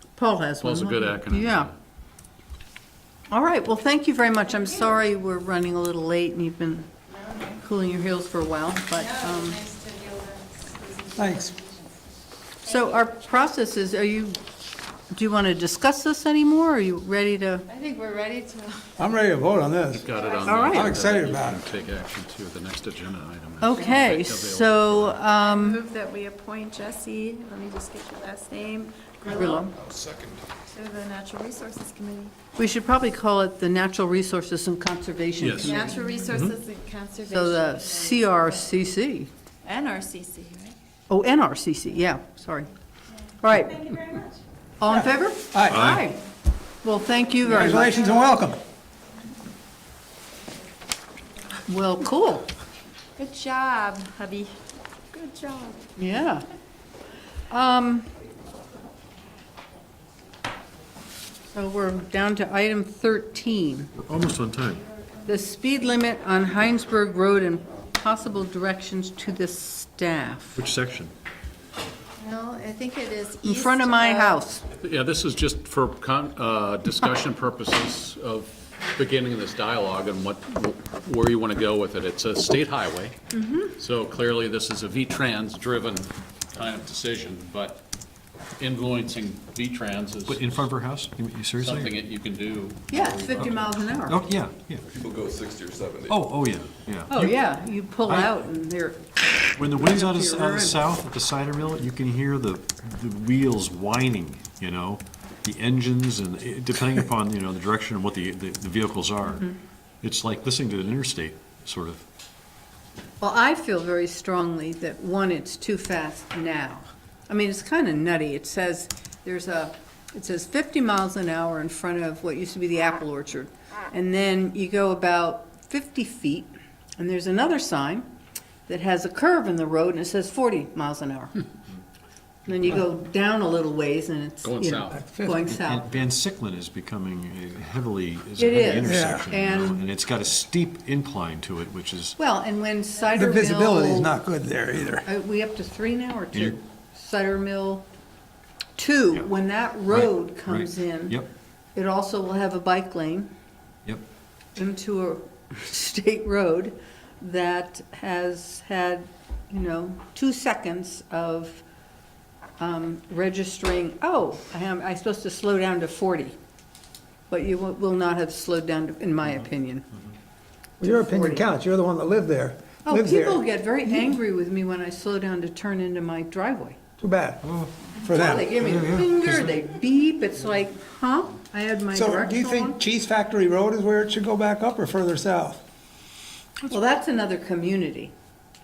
Paul has one. Paul's a good acronym. Yeah. All right, well, thank you very much. I'm sorry we're running a little late and you've been cooling your heels for a while, but, um, Nice to be able to- Thanks. so our process is, are you, do you want to discuss this anymore? Are you ready to? I think we're ready to, I'm ready to vote on this. Got it on. All right. the- I'm excited about it. Take action to the next agenda item. Okay, Available. so, um, move that we appoint Jesse, let me just get your last name, Grillo. Grillo, to the Natural Resources Committee. um, we should probably call it the Natural Resources and Conservation. Yes. Committee. Natural Resources and Conservation. Mm-hmm. So the Committee. CRCC, NRCC, right? oh, NRCC, yeah, sorry. All right. Thank you very much. All in favor? Aye. Aye. Well, thank you very much. Congratulations and welcome. Well, cool, Good job, hubby. Good job. yeah. Um, So we're down to item 13, Almost on time. the speed limit on Heinsberg Road and possible directions to the staff. Which section? No, I think it is In front of my house. Yeah, this is just for con- uh, discussion purposes of beginning this dialogue and what, where you want to go with it. It's a state highway. Mm-hmm. So clearly, this is a V-Trans-driven kind of decision, but influencing V-Trans But in is front of her house? You- something you Seriously? that you can do. Yeah, it's 50 miles an hour. Oh, yeah, yeah. People go 60 or 70. Oh, oh, yeah, yeah. Oh, You- yeah, you pull I- out and they're, When the wind's Right out up of, to your out of rear end. south at the cider mill, you can hear the, the wheels whining, you know? The engines and it- depending upon, you know, the direction and what the, the the vehicles are. Mm-hmm. It's like listening to an interstate, sort of. well, I feel very strongly that, one, it's too fast now. I mean, it's kind of nutty. It says, there's a, it says 50 miles an hour in front of what used to be the apple orchard. And then you go about 50 feet, and there's another sign that has a curve in the road, and it says 40 miles an Hmm. hour. And Then you go down a little ways, and it's, Going you know, south. going And south. Van Siclin is becoming a heavily, is a It heavy is, yeah. intersection, you know? And- And it's got a steep incline to it, which is, Well, and when Cider The Mill. visibility is not good there either. Are Uh, we up to three now or two? You- Cider Mill, two, Yeah. when that road Right, comes right. in. Yep. It also will have a bike lane yep, into a state road that has had, you know, two seconds of um, registering, oh, I am, I'm supposed to slow down to forty. But you will- will not have slowed down, to- in my Mm-hmm. opinion. Your opinion counts. You're the one that lived there, Oh, lives there. Mm-hmm. people get very angry with me when I slow down to turn into my driveway. Too bad for Oh, They them. Mm-hmm. give me the Yeah, yeah. finger, they beep, it's like, huh? I had my So do you directional think on. Cheese Factory Road is where it should go back up or further south? Well, that's another community.